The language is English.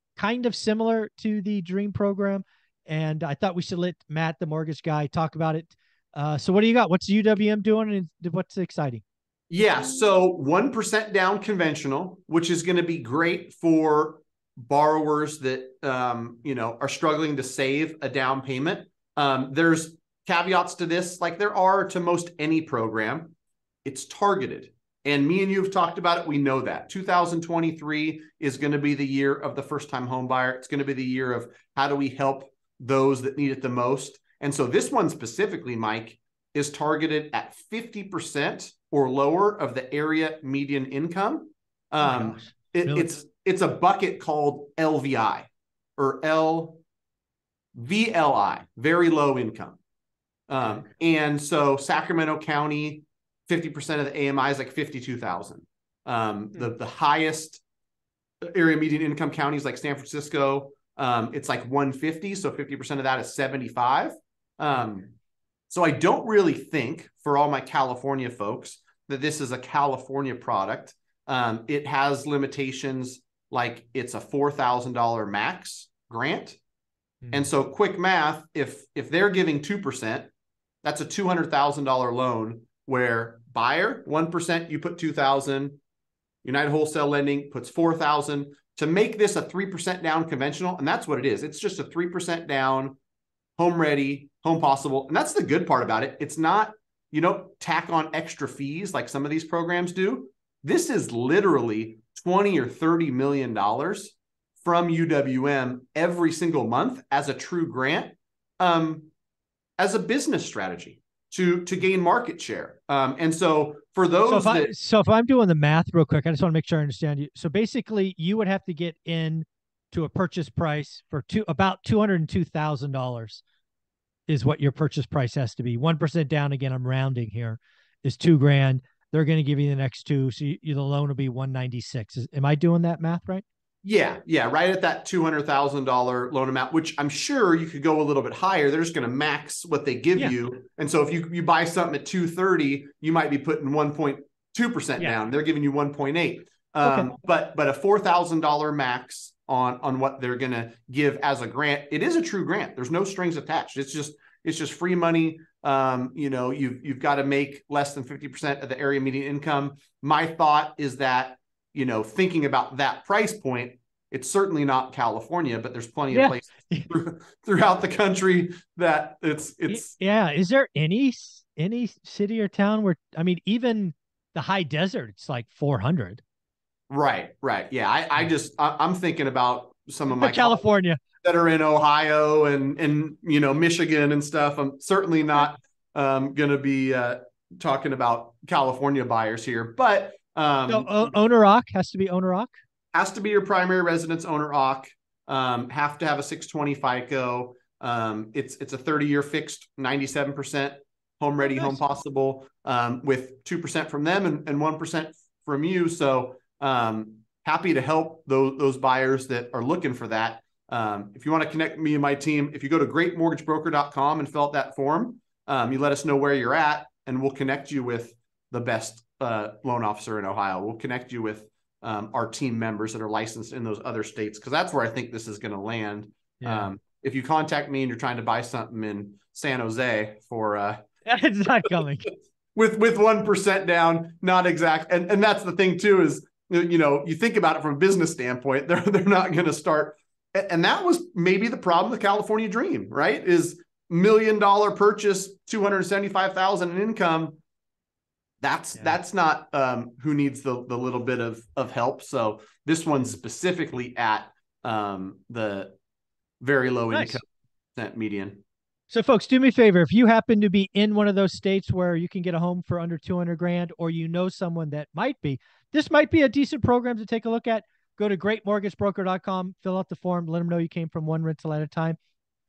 kind of similar to the Dream program. And I thought we should let Matt, the mortgage guy, talk about it. Uh, so, what do you got? What's UWM doing and what's exciting? Yeah, so 1% down conventional, which is going to be great for borrowers that um, you know are struggling to save a down payment. Um, there's caveats to this, like there are to most any program. It's targeted. And me and you have talked about it. We know that 2023 is going to be the year of the first time home buyer. It's going to be the year of how do we help those that need it the most. And so this one specifically, Mike, is targeted at 50% or lower of the area median income. Oh um, oh it, really? It's it's a bucket called LVI or LVLI, very low income. Um, and so Sacramento County, 50% of the AMI is like 52,000. Um, the, hmm. the highest area median income counties like San Francisco, um, it's like 150. So 50% of that is 75. Um, so I don't really think for all my California folks that this is a California product. Um, it has limitations like it's a $4,000 max grant. Mm-hmm. And so quick math, if if they're giving 2%, that's a $200,000 loan where buyer 1% you put 2000 United Wholesale Lending puts 4000 to make this a 3% down conventional and that's what it is. It's just a 3% down home ready, home possible. And that's the good part about it. It's not you don't tack on extra fees like some of these programs do. This is literally 20 or 30 million dollars from UWM every single month as a true grant um, as a business strategy to to gain market share. Um, and so for those so if, that, I, so if I'm doing the math real quick, I just want to make sure I understand you. So basically, you would have to get in to a purchase price for two about two hundred and two thousand dollars is what your purchase price has to be. One percent down. Again, I'm rounding here. Is two grand they're going to give you the next two. So you, the loan will be 196. Am I doing that math right? Yeah, yeah, right at that two hundred thousand dollar loan amount, which I'm sure you could go a little bit higher. They're just going to max what they give yeah. you, and so if you you buy something at two thirty, you might be putting one point two percent down. They're giving you one point eight. Um, okay. But but a four thousand dollar max on on what they're going to give as a grant. It is a true grant. There's no strings attached. It's just it's just free money um, you know, you've you've got to make less than 50% of the area median income. My thought is that, you know, thinking about that price point, it's certainly not California, but there's plenty yeah. of places throughout the country that it's it's yeah. Is there any any city or town where I mean, even the high desert, it's like 400. Right, right. Yeah, I, I just I, am thinking about some of my California that are in Ohio and and you know Michigan and stuff. I'm certainly not um, going to be uh, talking about California buyers here, but um, so, o- owner occ has to be owner occ. Has to be your primary residence owner occ. Um, have to have a 620 FICO. Um, it's it's a 30 year fixed, 97 percent home ready, nice. home possible, um, with two percent from them and one percent from you. So um, happy to help those those buyers that are looking for that. Um, if you want to connect me and my team, if you go to greatmortgagebroker.com and fill out that form, um, you let us know where you're at, and we'll connect you with the best uh, loan officer in Ohio. We'll connect you with um, our team members that are licensed in those other states because that's where I think this is going to land. Yeah. Um, if you contact me and you're trying to buy something in San Jose for uh, it's not coming with with one percent down, not exact, and and that's the thing too is you know you think about it from a business standpoint, they're they're not going to start and that was maybe the problem with California Dream, right? Is million dollar purchase, 275,000 in income. That's yeah. that's not um, who needs the the little bit of of help. So this one's specifically at um, the very low nice. income median. So, folks, do me a favor. If you happen to be in one of those states where you can get a home for under 200 grand, or you know someone that might be, this might be a decent program to take a look at. Go to greatmortgagebroker.com, fill out the form, let them know you came from one rental at a time.